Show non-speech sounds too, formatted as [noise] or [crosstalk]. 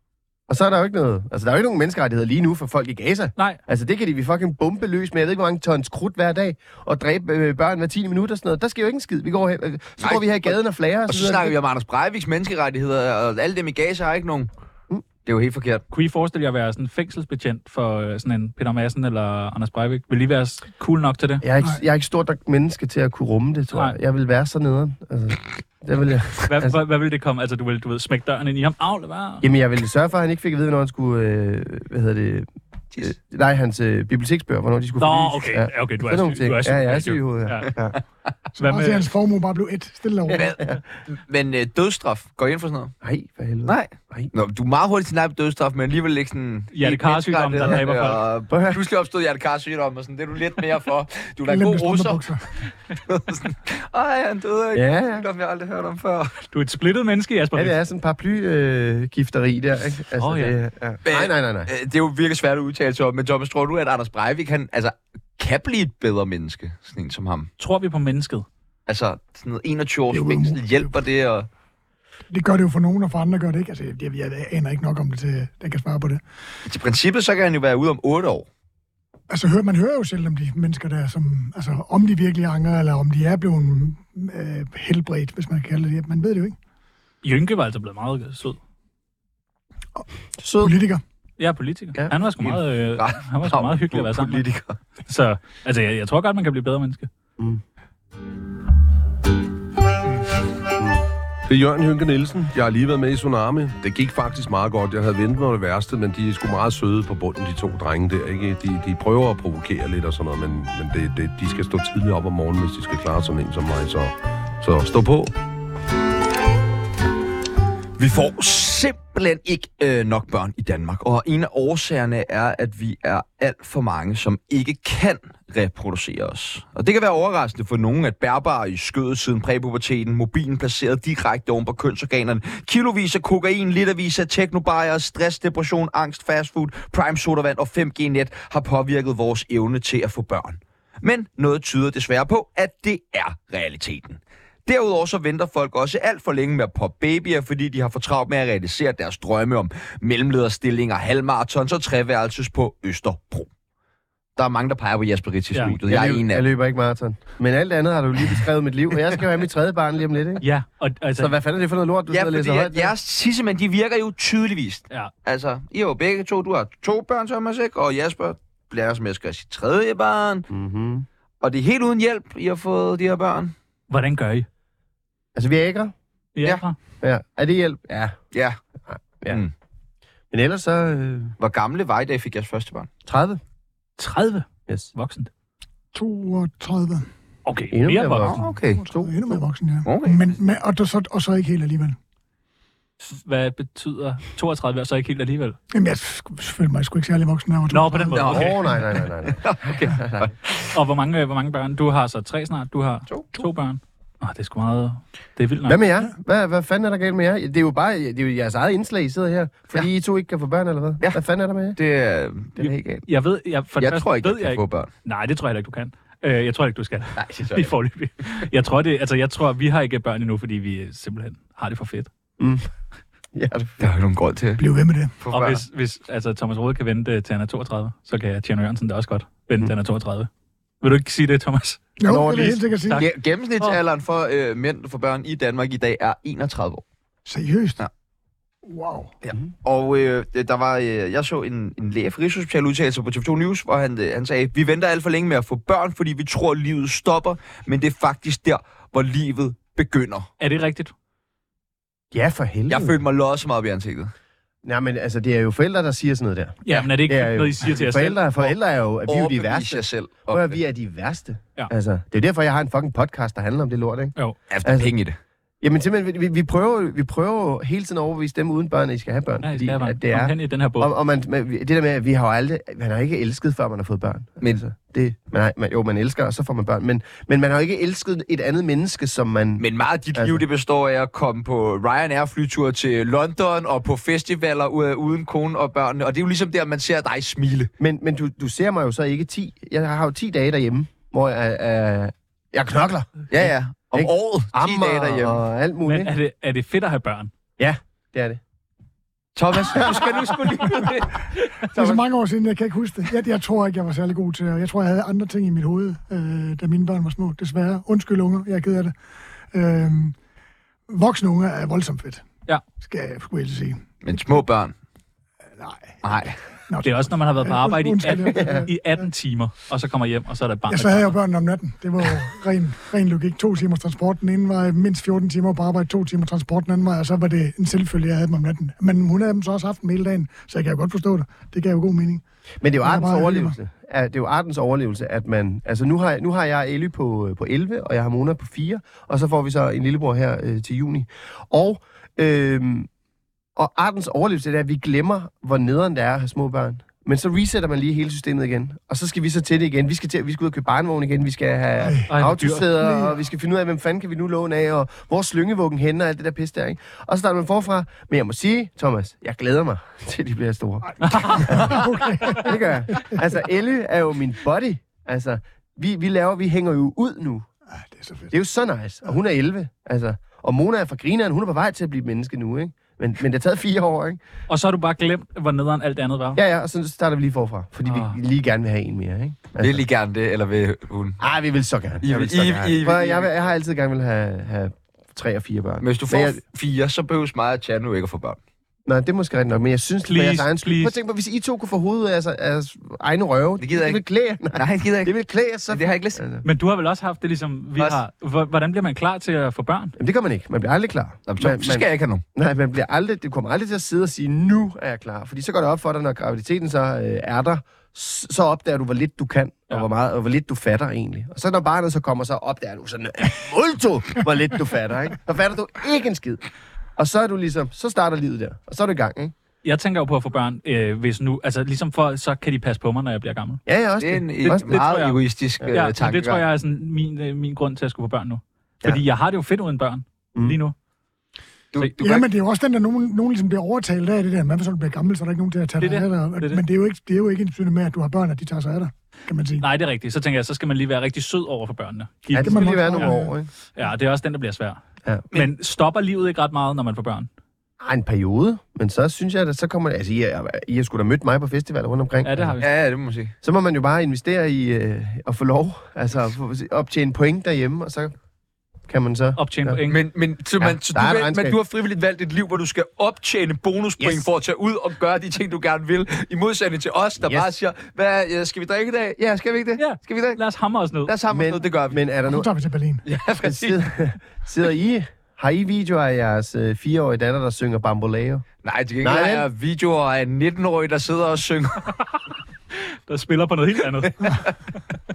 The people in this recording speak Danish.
Og så er der jo ikke noget... Altså, der er jo ikke nogen menneskerettigheder lige nu for folk i Gaza. Nej, Altså, det kan de vi fucking bombe løs med, jeg ved ikke, hvor mange tons krudt hver dag, og dræbe øh, børn hver 10 minutter og sådan noget. Der sker jo ikke en skid. Vi går her, øh, så Nej. går vi her i gaden og flager Og så videre. snakker vi om Anders Breiviks menneskerettigheder, og alle dem i Gaza har ikke nogen. Det er jo helt forkert. kunne I forestille jer at være sådan en fængselsbetjent for øh, sådan en Peter Madsen eller Anders Breivik? Vil I være s- cool nok til det? Jeg er, ikke, jeg er ikke stort nok menneske til at kunne rumme det, tror Nej. jeg. Jeg vil være så nederen. Altså, det vil jeg. Hvad, Altså- altså, hvad, hvad vil det komme? Altså, du vil du ved, smække døren ind i ham. Au, lad være. Jamen, jeg ville sørge for, at han ikke fik at vide, hvornår han skulle... Øh, hvad hedder det? Øh, Tis. nej, hans øh, biblioteksbøger, hvornår de skulle Nå, fornyes. okay. Ja. Ja. okay du, Sådan er nogle syg, ting. du er syg. Ja, jeg er ikke? syg i hovedet, ja. ja. Hvad Også at med, hans formue bare blev et stille over. Men øh, dødsstraf, går I ind for sådan noget? Nej, for helvede. Nej. Nej. Nå, du er meget hurtig til nej på dødsstraf, men alligevel ikke sådan... Hjertekarsygdom, der dræber folk. folk. Prøv at høre. Pludselig opstod hjertekarsygdom, og sådan, det er du lidt mere for. Du er da en Lempe god russer. [laughs] strømpebukser. Sådan, Ej, han døde af Ja, ja, ja. ja. sygdom, jeg aldrig hørt om før. [laughs] Øh, du er et splittet menneske, Jasper. Ja, det er sådan en paraplygifteri øh, der, ikke? Altså, Åh, ja. det, ja. Nej, nej, nej, nej. Øh, Det er jo virkelig svært at udtale sig om, men Thomas, tror du, at Anders Breivik han, altså, kan blive et bedre menneske, sådan en som ham? Tror vi på mennesket? Altså, sådan noget 21 Det er års jo fængsel, umuligt. hjælper det? Og... Det gør det jo for nogen, og for andre gør det ikke. Altså, jeg, jeg aner ikke nok om det til, at jeg kan svare på det. Til princippet, så kan han jo være ude om 8 år. Altså, hører, man hører jo selv om de mennesker der, som, altså, om de virkelig angrer, eller om de er blevet øh, helbredt, hvis man kan kalde det det. Man ved det jo ikke. Jynke var altså blevet meget sød. Sød. Politiker. Jeg er politiker. Ja. Ja. Han var sgu meget, øh, han var sgu meget hyggelig at være sammen med. Politiker. Så altså, jeg, jeg tror godt, man kan blive bedre menneske. Det er Jørgen Hynke Nielsen. Jeg har lige været med i Tsunami. Det gik faktisk meget godt. Jeg havde ventet mig det værste, men de er sgu meget søde på bunden, de to drenge der. Ikke? De, de prøver at provokere lidt og sådan noget, men, men det, det, de skal stå tidligt op om morgenen, hvis de skal klare sådan en som mig. Så, så stå på. Vi får simpelthen ikke øh, nok børn i Danmark, og en af årsagerne er, at vi er alt for mange, som ikke kan reproducere os. Og det kan være overraskende for nogen, at bærbare i skødet siden præpuberteten, mobilen placeret direkte oven på kønsorganerne, kilovis af kokain, litervis af teknobajer, stress, depression, angst, fastfood, prime sodavand og 5G-net har påvirket vores evne til at få børn. Men noget tyder desværre på, at det er realiteten. Derudover så venter folk også alt for længe med at poppe babyer, fordi de har for travlt med at realisere deres drømme om mellemlederstillinger, halvmarathons og treværelses på Østerbro. Der er mange, der peger på Jesper Ritz i Ja. studiet. Jeg er løb- en af jeg dem. løber ikke maraton. Men alt andet har du lige beskrevet mit liv. Og jeg skal jo have mit tredje barn lige om lidt, ikke? Ja, og altså... [laughs] Så hvad fanden er det for noget lort, du Ja, sidder og fordi læser højt? at der? jeres tissemænd, de virker jo tydeligvis. Ja. Altså, I har jo begge to. Du har to børn, Thomas, ikke? Og Jesper bliver som elsker sit tredje barn. Mhm. Og det er helt uden hjælp, I har fået de her børn. Hvordan gør I? Altså, vi er ægre. I Ja. ældre? Ja. Er det hjælp? Ja. Ja. Men ellers så øh, Mm. Hvor gamle var I, da I fik jeres første barn? 30. 30 Yes. voksent. 32. Okay, Endnu mere mere voksen. voksen. Okay. To. Endnu mere voksen, ja. Okay. Men, men, og, der, så, og så ikke helt alligevel. Hvad betyder 32 og så ikke helt alligevel? Jamen, jeg sk- følte mig sgu ikke særlig voksen, når jeg var Nå, på den 32. måde. Okay. Åh, okay. oh, nej, nej, nej, [laughs] nej. Og hvor mange, hvor mange børn? Du har så tre snart. Du har to, to børn. Åh, det er sgu meget... Det er vildt nok. Hvad med jer? Hvad, hvad fanden er der galt med jer? Det er jo bare det er jo jeres eget indslag, I sidder her. Fordi ja. I to ikke kan få børn, eller hvad? Ja. Hvad fanden er der med jer? Det er, det er helt galt. Jeg ved, jeg, for det Jeg første tror ikke, ved jeg kan få børn. Nej, det tror jeg heller ikke, du kan. Øh, jeg tror ikke, du skal. Nej, det tror jeg [laughs] I forløbig. Jeg tror, det, altså, jeg tror, vi har ikke børn endnu, fordi vi øh, simpelthen har det for fedt. Ja, det Der er jo ikke nogen grund til at Bliv ved med det. få Og børn. hvis, hvis altså, Thomas Rode kan vente øh, til han er 32, så kan Tjerno Jørgensen da også godt vente til han er 32. Vil du ikke sige det, Thomas? Nå, Jo, det vil jeg lige- helt sikkert sige. Tak. Ge- gennemsnitsalderen for øh, mænd for børn i Danmark i dag er 31 år. Seriøst? Ja. Wow. Og øh, der var, øh, jeg så en, en læge fra Rigshospitalet udtale sig på TV2 News, hvor han, øh, han sagde, vi venter alt for længe med at få børn, fordi vi tror, livet stopper, men det er faktisk der, hvor livet begynder. Er det rigtigt? Ja, for helvede. Jeg følte mig losset meget op i ansigtet. Nej, men altså, det er jo forældre, der siger sådan noget der. Ja, men er det ikke Det er ja, jo- Altså, noget, I siger til jer selv? Forældre, forældre er jo, at vi er jo de Overbevise værste. jer selv. Prøv Og at, vi er de værste. Ja. Altså, det er jo derfor, jeg har en fucking podcast, der handler om det lort, ikke? efter altså- penge i det. Jamen simpelthen, vi, vi, prøver, vi prøver jo hele tiden at overbevise dem uden børn, at I skal have børn. Nej, I fordi skal have at børn. det Kom er, hen i den her båd. og, og man, man, det der med, at vi har jo aldrig, man har ikke elsket, før man har fået børn. Men- altså, det, man har, man, jo, man elsker, og så får man børn. Men, men man har jo ikke elsket et andet menneske, som man... Men meget af dit altså. Altså. liv, det består af at komme på Ryanair-flytur til London og på festivaler u- uden kone og børnene. Og det er jo ligesom der, man ser dig smile. Men, men du, du ser mig jo så ikke 10. Jeg har jo 10 dage derhjemme, hvor jeg, øh, jeg knokler. Ja, ja. Om Ikke? året. 10 dage derhjemme. og alt muligt. Men Men, er det, er det fedt at have børn? det er det. Thomas, du skal nu skulle lige... Det er så mange år siden, jeg kan ikke huske det. Jeg, jeg tror ikke, jeg var særlig god til det. Jeg tror, jeg havde andre ting i mit hoved, øh, da mine børn var små, desværre. Undskyld, unger. Jeg er ked af det. Øh, voksne unger er voldsomt fedt. Ja. Skal jeg skulle jeg sige. Men små børn. Nej. Nej. Nå, Det er også, når man har været på Ja, arbejde i undskyld, 18, i 18 timer, og så kommer hjem, og så er der et barn. Ja, der så havde jeg kommer. jo børnene om natten. Det var jo ren, ren logik. To timers transport. Den ene var mindst 14 timer på arbejde, to timer transport den anden vej, og så var det en selvfølgelig, jeg havde dem om natten. Men hun havde dem så også haft dem hele dagen, så jeg kan jo godt forstå det. Det gav jo god mening. Men det er jo Jeg artens bare overlevelse. Ja, Det er jo artens overlevelse, at man... Altså, nu har, jeg- nu har jeg Elly på, øh, på 11, og jeg har Mona på 4, og så får vi så en lillebror her øh, til juni. Og, øh, og artens overlevelse det er, at vi glemmer, hvor nederen det er at have små børn. Men så resetter man lige hele systemet igen, og så skal vi så til det igen. Vi skal, til, vi skal ud og købe barnevogn igen, vi skal have Ej, hvor dyrt. autosæder, Nej. og vi skal finde ud af, hvem fanden kan vi nu låne af, og hvor er slyngevuggen henne, og alt det der pis der, ikke? Og så starter man forfra. Men jeg må sige, Thomas, jeg glæder mig [laughs] til, de bliver store. [laughs] det gør jeg. Altså, Elle er jo min body. Altså, vi, vi laver, vi hænger jo ud nu. Ah, det er så fedt. Det er jo så nice. Og hun er 11, altså. Og Mona er fra grineren, hun er på vej til at blive menneske nu, ikke? Men, men det har taget fire år, ikke? Og så har du bare glemt, hvor nederen alt andet var. Ja, ja, og så starter vi lige forfra, fordi Ah. vi lige gerne vil have en mere, ikke? Altså, Vil I gerne det, eller vil hun? Ej, vi vil så gerne. I- Jeg vil så I- gerne. I- I- Prøv, jeg, vil- jeg har altid gerne vil have, have tre og fire børn. Hvis du Men får jeg, fire, så behøves mig og Chan nu ikke at få børn. Nej, det er måske rigtigt nok, men jeg synes, det er Please, jeres egen skyld. Prøv please. at tænke på, hvis I to kunne få hovedet af jeres, af jeres egne røve. Det gider jeg Det vil klæde jer. Nej, Nej, det gider jeg det ikke. vil klæde jer så. Det har jeg ikke lyst til. Altså, Men du har vel også haft det ligesom, vi Også. har... Hvor- Hvordan bliver man klar til at få børn? jamen, det gør man ikke. Man bliver aldrig klar. Nå, men så, man, så skal jeg ikke have nogen. man, nej, man bliver aldrig, det kommer aldrig til at sidde og sige, nu er jeg klar. Fordi så går det op for dig, når graviditeten så øh, er der, s- så opdager du, hvor lidt du kan, Ja. ja. og, hvor meget, og hvor lidt du fatter egentlig. Og så når barnet så kommer, så opdager du sådan, øh, multo, hvor lidt du fatter, ikke? Så fatter du ikke en skid. Og så er du ligesom, så starter livet der, og så er du i gang, ikke? Jeg tænker jo på at få børn, øh, hvis nu... Altså, ligesom for, så kan de passe på mig, når jeg bliver gammel. Ja, ja, også Det er en Også det, det, meget tror jeg. egoistisk øh, Ja, så tanke. det tror jeg er sådan min, øh, min grund til at skulle få børn nu. Ja. Fordi jeg har det jo fedt uden børn Mm. lige nu. Du, du Ja, kan men det er jo også den, der nogen, nogen ligesom bliver overtalt af det der. Man hvis du bliver gammel, så er der ikke nogen til at tage Det er dig af det. dig. Det er det. Men det er jo ikke, det er jo ikke en med, at du har børn, at de tager sig af dig, kan man sige. Nej, det er rigtigt. Så tænker jeg, så skal man lige være rigtig sød over for børnene. Give Ja, dem- det skal man lige også være tro. nogle år, ikke? Ja, det er også den, der bliver svær. Ja. Men stopper livet ikke ret meget, når man får børn? Ah, en periode, men så synes jeg, at så kommer det... Altså, I, er, I har sgu da mødt mig på festivaler rundt omkring. Ja, det har vi. Ja, ja, det må man sige. Så må man jo bare investere i øh, at få lov, altså at få- optjene point derhjemme, og så kan man så... Optjene point. Men, men, så man, Ja, så der er et du, valg, men regnskab. du har frivilligt valgt et liv, hvor du skal optjene bonuspoint Yes. yes. for at tage ud og gøre de ting, du gerne vil. I modsætning til os, der Yes. yes. bare siger, Hvad, øh, skal vi drikke i dag? Ja, skal vi ikke det? Ja. Skal vi drikke? Lad os hamre os ned. Lad os sammen Men- noget, det gør vi. Men er der Nu nu... tager vi til Berlin. [laughs] Ja, præcis. Sidder, [laughs] sidder I... Har I videoer af jeres øh, fireårige datter, der synger Bamboleo? Nej, det kan Nej, ikke være videoer af en 19-årig, der sidder og synger. Der spiller på noget helt andet.